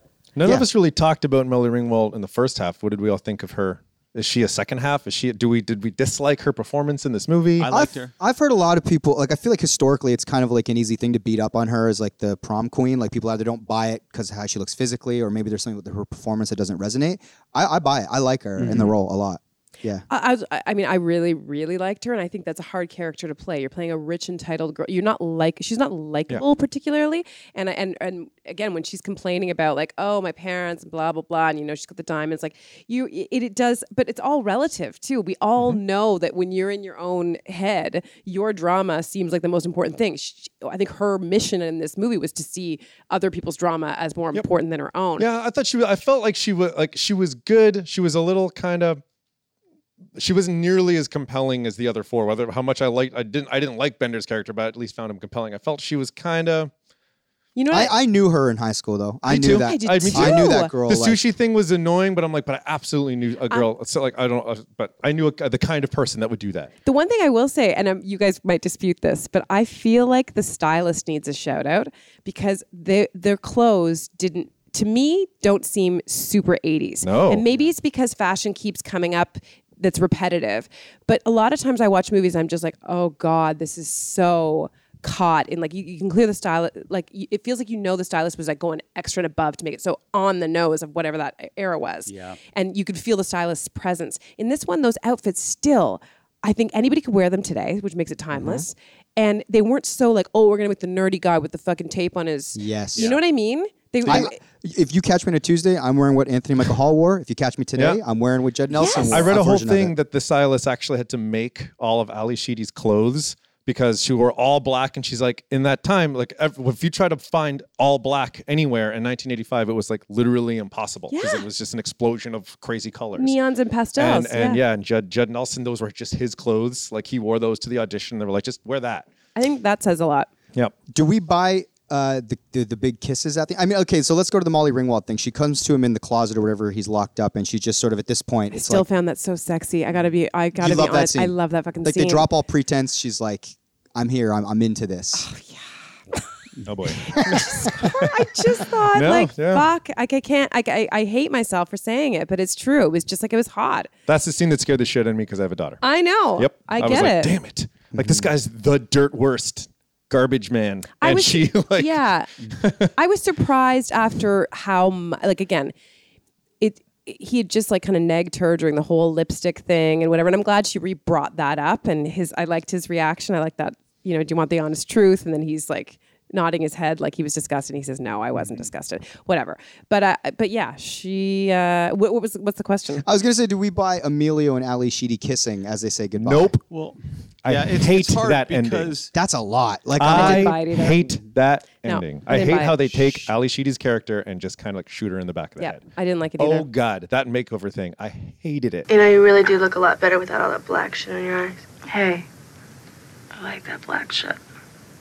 None of us really talked about Molly Ringwald in the first half. What did we all think of her? Is she a second half? Is she? Do we did we dislike her performance in this movie? I liked I've, her. I've heard a lot of people like I feel like historically it's kind of like an easy thing to beat up on her as like the prom queen. Like people either don't buy it because how she looks physically, or maybe there's something with her performance that doesn't resonate. I, I buy it. I like her in the Mm-hmm. role a lot. Yeah. I, I was- I, I mean, I really, really liked her, and I think that's a hard character to play. You're playing a rich, entitled girl. You're not like she's not likable particularly, and I- and and again, when she's complaining about like, oh, my parents, and blah blah blah, and you know she's got the diamonds, like you, it, it does, but it's all relative too. We all Mm-hmm. know that when you're in your own head, your drama seems like the most important thing. She, I think her mission in this movie was to see other people's drama as more important than her own. Yeah, I thought she. Was, I felt like she was like she was good. She was a little kind of. She wasn't nearly as compelling as the other four. Whether how much I liked, I didn't. I didn't like Bender's character, but I at least found him compelling. I felt she was kind of. You know, what I, I knew her in high school though. I knew too. that. I did I- me too. knew that too. girl. The like- sushi thing was annoying, but I'm like, but I absolutely knew a girl. so like, I don't. uh, But I knew a, the kind of person that would do that. The one thing I will say, and um, you guys might dispute this, but I feel like the stylist needs a shout out because their their clothes didn't. To me, don't seem super 80s. No. And maybe it's because fashion keeps coming up that's repetitive. But a lot of times I watch movies, I'm just like, oh God, this is so caught. And like, you, you can clear the style. Like, you, it feels like you know the stylist was like going extra and above to make it so on the nose of whatever that e-, era was. Yeah. And you could feel the stylist's presence. In this one, those outfits still, I think anybody could wear them today, which makes it Mm-hmm. timeless. And they weren't so like, oh, we're going to make the nerdy guy with the fucking tape on his. Yes. You know what I mean? They, I- if you catch me on a Tuesday, I'm wearing what Anthony Michael Hall wore. If you catch me today, Yeah. I'm wearing what Judd Nelson wore. I read a whole version of thing it. that the stylist actually had to make all of Ali Sheedy's clothes because she wore all black, and she's like, in that time, like ev- if you try to find all black anywhere in 1985, it was like literally impossible because it was just an explosion of crazy colors. neons and pastels. and, and yeah. and Judd, Judd Nelson, those were just his clothes. Like he wore those to the audition. They were like, just wear that. I think that says a lot. Yep. Do we buy uh, the, the the big kisses at the? I mean, okay, so let's go to the Molly Ringwald thing. She comes to him in the closet or whatever. He's locked up, and she's just sort of at this point. It's Still like, found that so sexy. I gotta be. I gotta you be love that honest. scene. I love that fucking like scene. they drop all pretense. She's like, "I'm here. I'm, I'm into this." Oh boy. I just thought, No, like, yeah. fuck. Like, I can't. I, I, I hate myself for saying it, but it's true. It was just like it was hot. That's the scene that scared the shit out of me because I have a daughter. I know. Yep. I, was get like, it. Damn it. Like Mm-hmm. this guy's the dirt worst garbage man. I and was, she like yeah. I was surprised after how mu- like again, it he had just like kind of negged her during the whole lipstick thing and whatever. And I'm glad she re brought that up. And his I liked his reaction. I like that. You know, do you want the honest truth? And then he's like nodding his head like he was disgusted. He says, "No, I wasn't disgusted." Whatever. But uh, but yeah, she. Uh, what, what was what's the Oh, question? I was gonna say, do we buy Emilio and Ali Sheedy kissing as they say goodbye? Nope. Well, I yeah, it's, hate it's hard that ending. because That's a lot. Like, I'm I like- buy it either. hate that No, ending. I I didn't hate buy how it. they take Ali Sheedy's character and just kind of like shoot her in the back of the Yeah, head. I didn't like it either. Oh god, that makeover thing. I hated it. You know, you really do look a lot better without all that black shit on your eyes. Hey, I like that black shit.